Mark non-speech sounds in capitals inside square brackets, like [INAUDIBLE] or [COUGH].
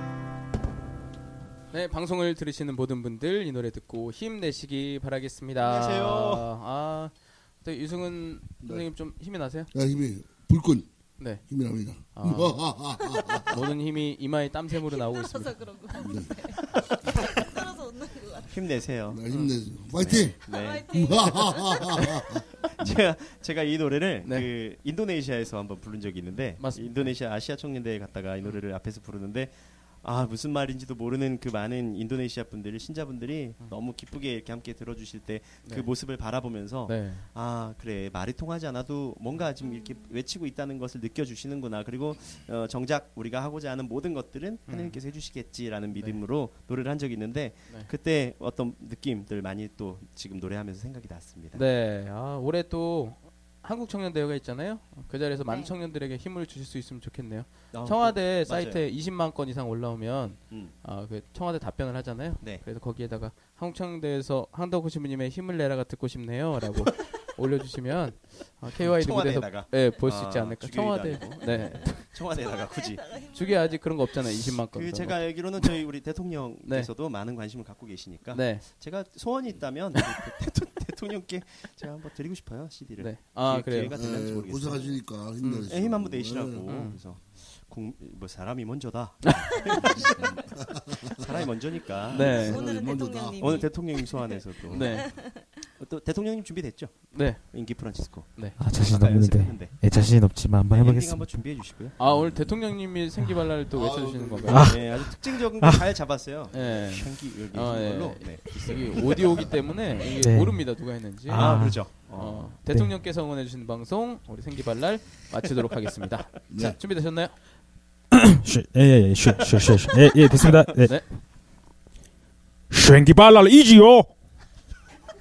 바라겠습니다. 안녕하세요. 아, 또 유승은 선생님 좀 힘이 나세요? 야, 힘이, 불끈 네. 힘이 납니다. 아. [LAUGHS] 모든 힘이 이마에 땀샘으로 나오고 있습니다. 그런 거. 네. 떨어서 웃는 거 같아. 힘내세요. 나 힘내세요. 파이팅! 네. 화이팅. [LAUGHS] 제가 제가 이 노래를 네. 그 인도네시아에서 한번 부른 적이 있는데 맞습니다. 인도네시아 아시아 청년대회 갔다가 이 노래를 앞에서 부르는데 아 무슨 말인지도 모르는 그 많은 인도네시아 분들이 신자분들이 너무 기쁘게 이렇게 함께 들어주실 때그 네. 모습을 바라보면서 네. 아 그래 말이 통하지 않아도 뭔가 지금 이렇게 외치고 있다는 것을 느껴주시는구나 그리고 어, 정작 우리가 하고자 하는 모든 것들은 하나님께서 해주시겠지라는 믿음으로 노래를 한 적이 있는데 네. 그때 어떤 느낌들 많이 또 지금 노래하면서 생각이 났습니다. 네. 아, 올해 또 한국 청년 대회가 있잖아요. 그 자리에서 많은 네. 청년들에게 힘을 주실 수 있으면 좋겠네요. 아, 청와대 그- 사이트에 20만 건 이상 올라오면 음. 아, 그 청와대 답변을 하잖아요. 네. 그래서 거기에다가 한국 청년대회에서 한덕호 신부님의 힘을 내라가 듣고 싶네요라고 [LAUGHS] 올려주시면 아, KYD 무대에서 청와대에다가 네, 볼수 아, 있지 않을까. 청와대 아니고. 네 청와대에다가 굳이 [LAUGHS] 주게 아직 그런 거 없잖아요. 20만 건. 그 제가 알기로는 저희 우리 대통령께서도 네. 많은 관심을 갖고 계시니까 네. 제가 소원이 있다면 [LAUGHS] 대- 대통령께 제가 한번 드리고 싶어요 CD를. 네. 아, 그래요. 기회가 되는지 네, 모르겠어요. 고생하시니까 힘내시고. 예, 힘 한번 내시라고. 음. 그래서 국, 뭐 사람이 먼저다. [LAUGHS] 사람이 먼저니까. 네. 오늘은 먼저다. 대통령님이. 오늘 대통령님 소환해서 또, 네. [LAUGHS] 또 대통령님 준비됐죠? 네. 인기 프란치스코. 아 자신 아까 없는데. 연습했는데. 예, 자신 없지만 한번 엔딩 해보겠습니다. 한번 준비해 주시고요. 아, 오늘 대통령님이 생기발랄을 또 아, 외쳐주시는 네. 건가요? 네, 아주 특징적인 거 잘 잡았어요. 네. 향기 여기 아, 예. 걸로. 네. 여기 오디오기 때문에 이게 네. 모릅니다. 누가 했는지. 아, 아. 그렇죠. 어, 어. 대통령께서 응원해주신 방송 우리 생기발랄 마치도록 하겠습니다. 자 네. 준비되셨나요? 예예예 쉐쉐쉐 예예 됐습니다. 네. 네. 쉔기발랄 이지요.